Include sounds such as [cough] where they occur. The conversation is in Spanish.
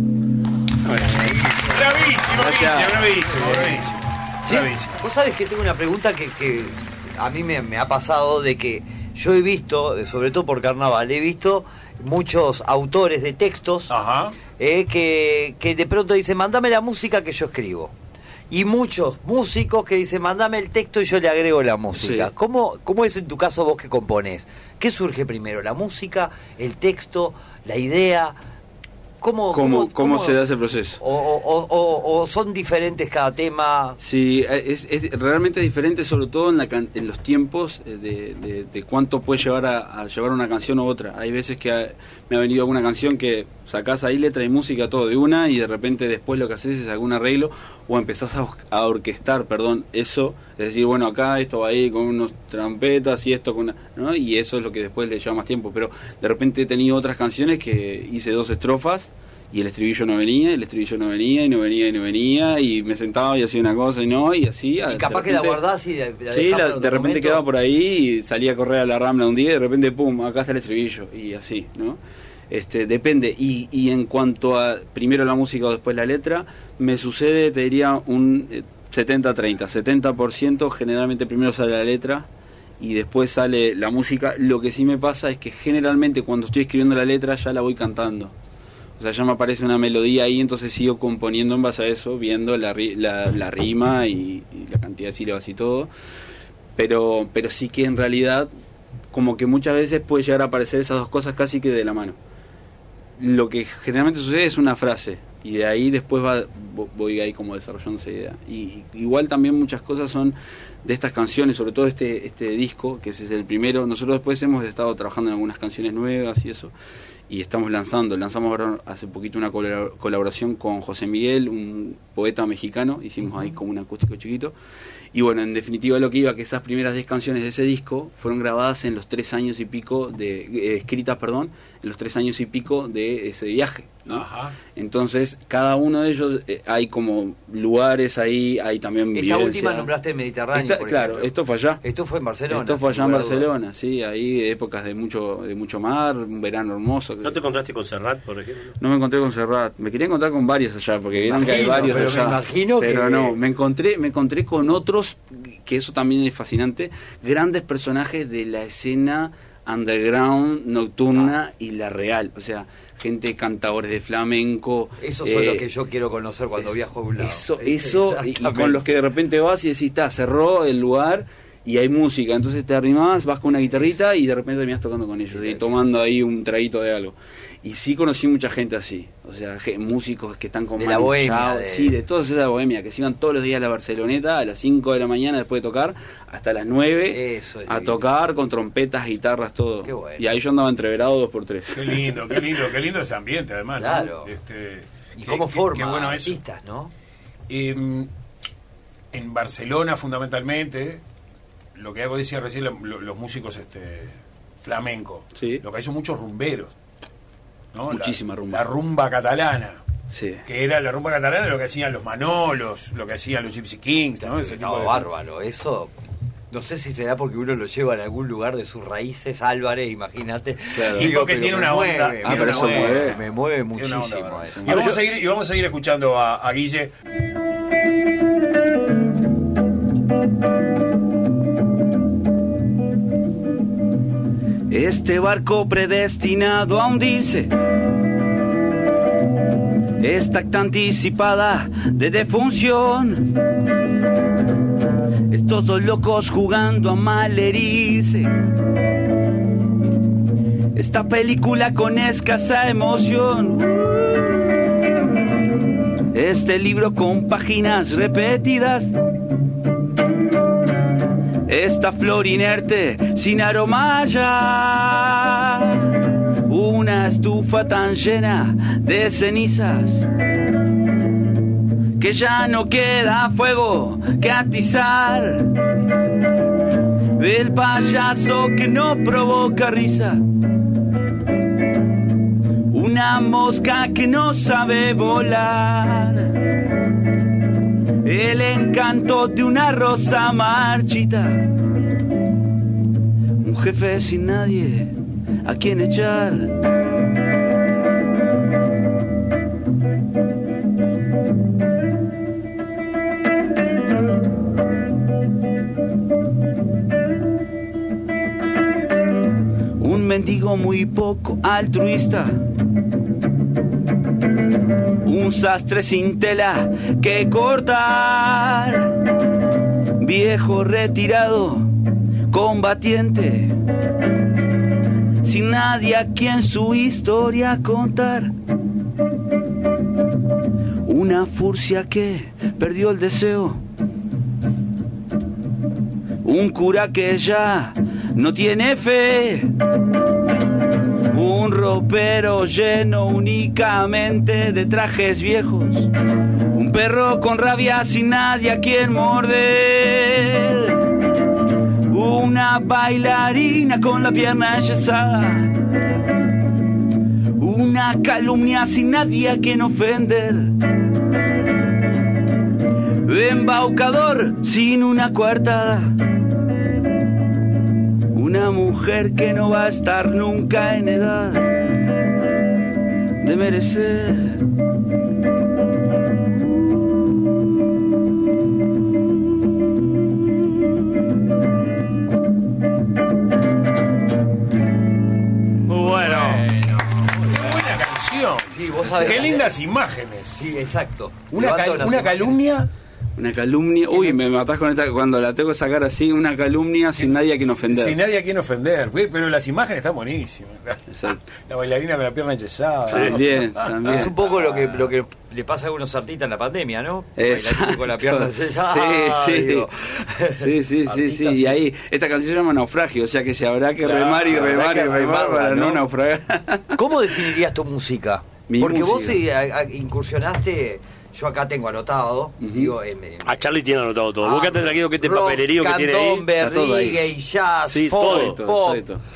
Bravísimo, bravísimo, bravísimo. Sí, Bravísimo. Vos sabés que tengo una pregunta que, que a mí me, me ha pasado de que yo he visto, eh, sobre todo por carnaval, he visto muchos autores de textos Ajá. eh, que, que de pronto dicen, mandame la música que yo escribo. Y muchos músicos que dicen, mandame el texto y yo le agrego la música. Sí. ¿Cómo, ¿Cómo es en tu caso vos que componés? ¿Qué surge primero? ¿La música, el texto, la idea? ¿Cómo, ¿Cómo, cómo se da ese proceso? O, o- o- o son diferentes cada tema? Sí, es, es realmente diferente, sobre todo en, la can- en los tiempos eh, de, de- de cuánto puede llevar a, a llevar una canción u otra. Hay veces que ha- me ha venido alguna canción que sacás ahí letra y música todo de una y de repente después lo que haces es algún arreglo o empezás a, or- a orquestar, perdón, eso. Es decir, bueno, acá esto va ahí con unos trompetas y esto con una, ¿no? Y eso es lo que después le lleva más tiempo. Pero de repente he tenido otras canciones que hice dos estrofas y el estribillo no venía, y el estribillo no venía, y no venía, y no venía, y me sentaba y hacía una cosa y no, y así. Y capaz que la guardás y la, la Sí, la- de repente quedaba por ahí y salía a correr a la rambla un día y de repente, pum, acá está el estribillo, y así, ¿no? Este, depende. Y, y en cuanto a primero la música o después la letra, me sucede, te diría, un eh, 70-30. 70% generalmente primero sale la letra y después sale la música. Lo que sí me pasa es que generalmente cuando estoy escribiendo la letra ya la voy cantando. O sea, ya me aparece una melodía ahí, entonces sigo componiendo en base a eso, viendo la, la, la rima y, y la cantidad de sílabas y todo. Pero, pero sí que en realidad, como que muchas veces puede llegar a aparecer esas dos cosas casi que de la mano. Lo que generalmente sucede es una frase, y de ahí después va, vo- voy ahí como desarrollando esa idea. Y igual también muchas cosas son de estas canciones, sobre todo este, este disco, que ese es el primero. Nosotros después hemos estado trabajando en algunas canciones nuevas y eso y estamos lanzando. Lanzamos ahora hace poquito una colabora- colaboración con José Miguel, un poeta mexicano, hicimos ahí como un acústico chiquito. Y bueno, en definitiva lo que iba, que esas primeras 10 canciones de ese disco fueron grabadas en los tres años y pico, de eh, escritas, perdón, en los tres años y pico de ese viaje. ¿No? Ajá. Entonces, cada uno de ellos eh, hay como lugares ahí, hay también Esta vivencia. última nombraste el Mediterráneo. Esta- por claro, ejemplo. esto fue allá. Esto fue en Barcelona. Esto fue allá en. Barcelona, sí, ahí épocas de mucho de mucho mar, un verano hermoso. ¿No te encontraste con Serrat, por ejemplo? No me encontré con Serrat, me quería encontrar con varios allá, porque vieron que hay varios pero me allá. imagino pero que- no, me encontré, me encontré con otros, que eso también es fascinante, grandes personajes de la escena underground, nocturna y la real. O sea, gente cantadores de flamenco. Esos son eh, los que yo quiero conocer cuando es- viajo a un lado. Eso, [laughs] eso y- con los que de repente vas y decís, está, cerró el lugar y hay música. Entonces te arrimás, vas con una guitarrita y de repente terminás tocando con ellos y tomando ahí un traguito de algo. Y sí conocí mucha gente así, o sea, músicos que están con De la bohemia, Chao, de- sí, de toda esa bohemia, que se iban todos los días a la Barceloneta a las 5 de la mañana después de tocar, hasta las 9 Eso es a tocar con trompetas, guitarras, todo. Qué bueno. Y ahí yo andaba entreverado dos por tres. Qué lindo, qué lindo, qué lindo ese ambiente además. ¿no? Claro. Este, Y qué- cómo qué- forma qué bueno eso. artistas, ¿no? Eh, en Barcelona fundamentalmente, lo que hago decía recién lo- lo- los músicos este flamenco, Sí. lo que hay son muchos rumberos. ¿No? La- Muchísima rumba. La rumba catalana, Sí. que era la rumba catalana lo que hacían los Manolos, lo que hacían los Gypsy Kings, ¿no? Ese tipo Estaba de bárbaro, eso. No sé si será porque uno lo lleva en algún lugar de sus raíces, Álvarez, imagínate. Claro. Y porque tiene una mueve, onda. me tiene pero una eso mueve. Me mueve onda muchísimo eso. Y vamos, a seguir, y vamos a seguir escuchando a, a Guille. Este barco predestinado a hundirse. Esta acta anticipada de defunción. Estos dos locos jugando a malherirse. Esta película con escasa emoción. Este libro con páginas repetidas. Esta flor inerte sin aroma ya. Una estufa tan llena de cenizas que ya no queda fuego que atizar. El payaso que no provoca risa. Una mosca que no sabe volar el encanto de una rosa marchita. Un jefe sin nadie a quien echar. Un mendigo muy poco altruista un sastre sin tela que cortar, viejo retirado, combatiente, sin nadie a quien su historia contar. Una furcia que perdió el deseo, un cura que ya no tiene fe un ropero lleno únicamente de trajes viejos, un perro con rabia sin nadie a quien morder, una bailarina con la pierna enyesada, una calumnia sin nadie a quien ofender. Embaucador sin una coartada. Una mujer que no va a estar nunca en edad de merecer. Bueno, Qué buena canción. Sí, vos sabés. Qué lindas imágenes. Sí, exacto. Una, cal- una imágenes. calumnia. Una calumnia. Uy, me matás con esta. Cuando la tengo que sacar así, una calumnia sin nadie a quien ofender. Sin nadie a quien ofender. Pero las imágenes están buenísimas. Exacto. [laughs] La bailarina con la pierna enyesada. También, [laughs] también. Es un poco lo que, lo que le pasa a algunos artistas en la pandemia, ¿no? Exacto. Con la pierna Sí, sí. [laughs] Sí, sí, sí, sí. Artistas, Y ahí, esta canción se llama Naufragio, o sea que se habrá que Claro, remar y remar y remar para no ¿no? naufragar. ¿Cómo definirías tu música? Mi Porque vos música. sí, a- incursionaste, yo acá tengo anotado, Ujú. digo, en, en- a Charlie tiene anotado todo. Vos quedate tranquilo que este rock, papelerío que tiene ahí. todo ahí. reggae, jazz, Sí, folk, todo, pop. todo.